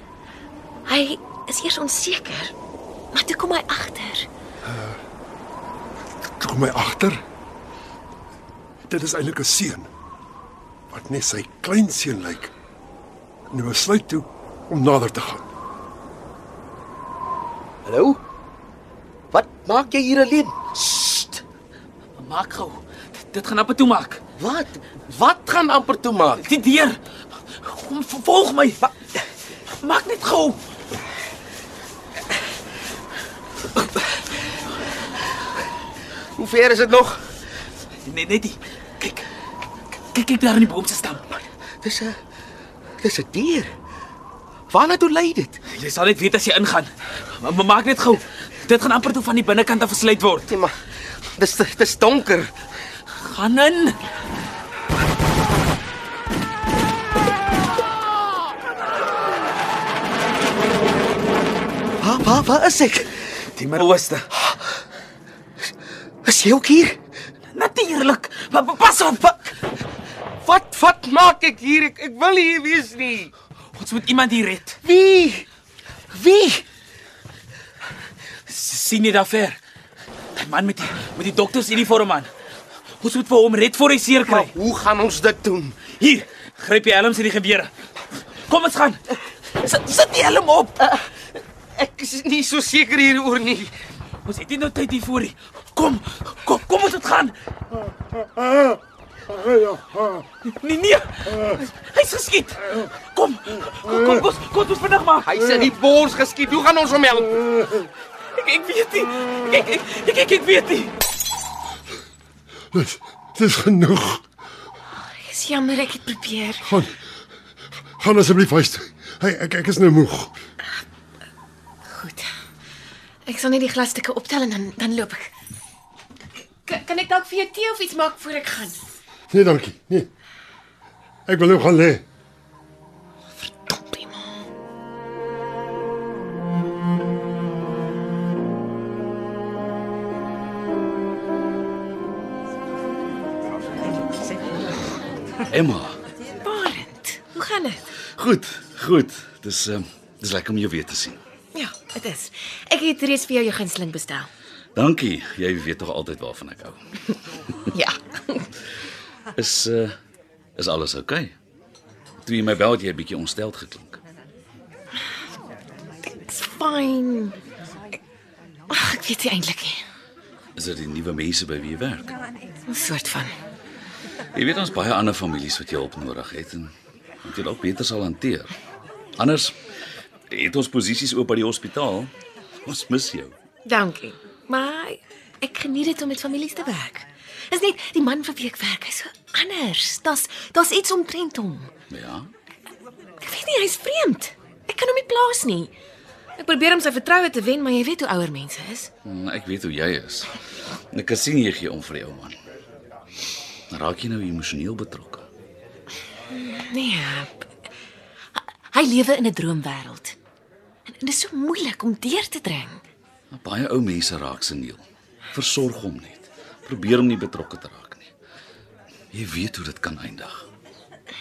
Hy is eers onseker, maar toe kom hy agter. toe kom hy agter. Dit is eintlik 'n seun wat net sy kleinseun lyk. En hy besluit toe om nader te gaan. Hallo? Wat maak jy hier alleen? Sst. Maak gou. Dit, gaan amper toe maak. Wat? Wat gaan amper toe maak? Die deur. Kom volg my. Ma- Maak net gou. Hoe ver is dit nog? Nee, net die. Kyk. Kyk kyk daar in die boom se stam. Dis 'n Dis 'n dier. Waarna toe lei dit? Jy sal net weet as jy ingaan. Maar, maak net gou. Dit gaan amper toe van die binnekant af gesluit word. Nee, maar dis dis donker. Gaan in. Waar waar waar is ek? Die Midde-Ooste. Is jy ook hier? Natuurlik. Pas op. Wat wat, maak ek hier? Ek, ek wil hier wees nie. Ons moet iemand hier red. Wie? Wie? Sien jy daar ver? Die man met die met die doktersuniform aan. Ons moet vir hom red voor hy seer kry. Maar hoe gaan ons dit doen? Hier, gryp die helms en die gewere. Kom ons gaan. Sit, sit die helm op. Ek is nie so seker hieroor nie. Ons het nie nou tyd hiervoor nie. Kom, kom, kom ons het gaan. Nee nee. Hy's geskiet. Kom. Kom kom kom, kom ons vinnig maak. Hy's in die bors geskiet. Hoe gaan ons hom help? Ek ek weet nie. Ek ek ek ek, ek weet nie. Dis dis genoeg. Dis jammer ek het probeer. Gaan gaan asseblief huis toe. Hey, ek ek is nou moeg. Goed. Ek sal net die glasstukke optel en dan dan loop ek. Kan, kan ek dalk vir jou tee of iets maak voor ek gaan? Nee, dankie. Nee. Ek wil nou gaan lê. Man. Emma. Barend. Hoe gaan dit? Goed, goed. Dis ehm uh, dis lekker om jou weer te sien. Ja, dit is. Ek het reeds vir jou jou gunsteling bestel. Dankie. Jy weet tog altyd waarvan ek hou. Ja. Is uh is alles oukei? Okay? Toe jy my bel het jy 'n bietjie ontsteld geklink. Dit's fyn. Ag, ek weet nie eintlik nie. Is dit die nuwe mense by wie jy werk? 'n Soort van. Jy weet ons baie ander families wat jy hulp nodig het en moet jy dalk beter sal hanteer. Anders het ons posisies oop by die hospitaal. Ons mis jou. Dankie. Maar ek geniet dit om met families te werk. Is net die man vir wie ek werk, hy's so anders. Daar's daar's iets omtrent hom. Ja. Ek weet nie, hy's vreemd. Ek kan hom nie plaas nie. Ek probeer om sy vertroue te wen, maar jy weet hoe ouer mense is. Hm, Ek weet hoe jy is. En Ek kan sien jy gee om vir die ou man. Raak jy nou emosioneel betrokke? Nee. Hy lewe in 'n droomwêreld. En dit is so moeilik om deur te dring. Baie ou mense raak seniel. Versorg hom net. Probeer om nie betrokke te raak. Jy weet hoe dit kan eindig.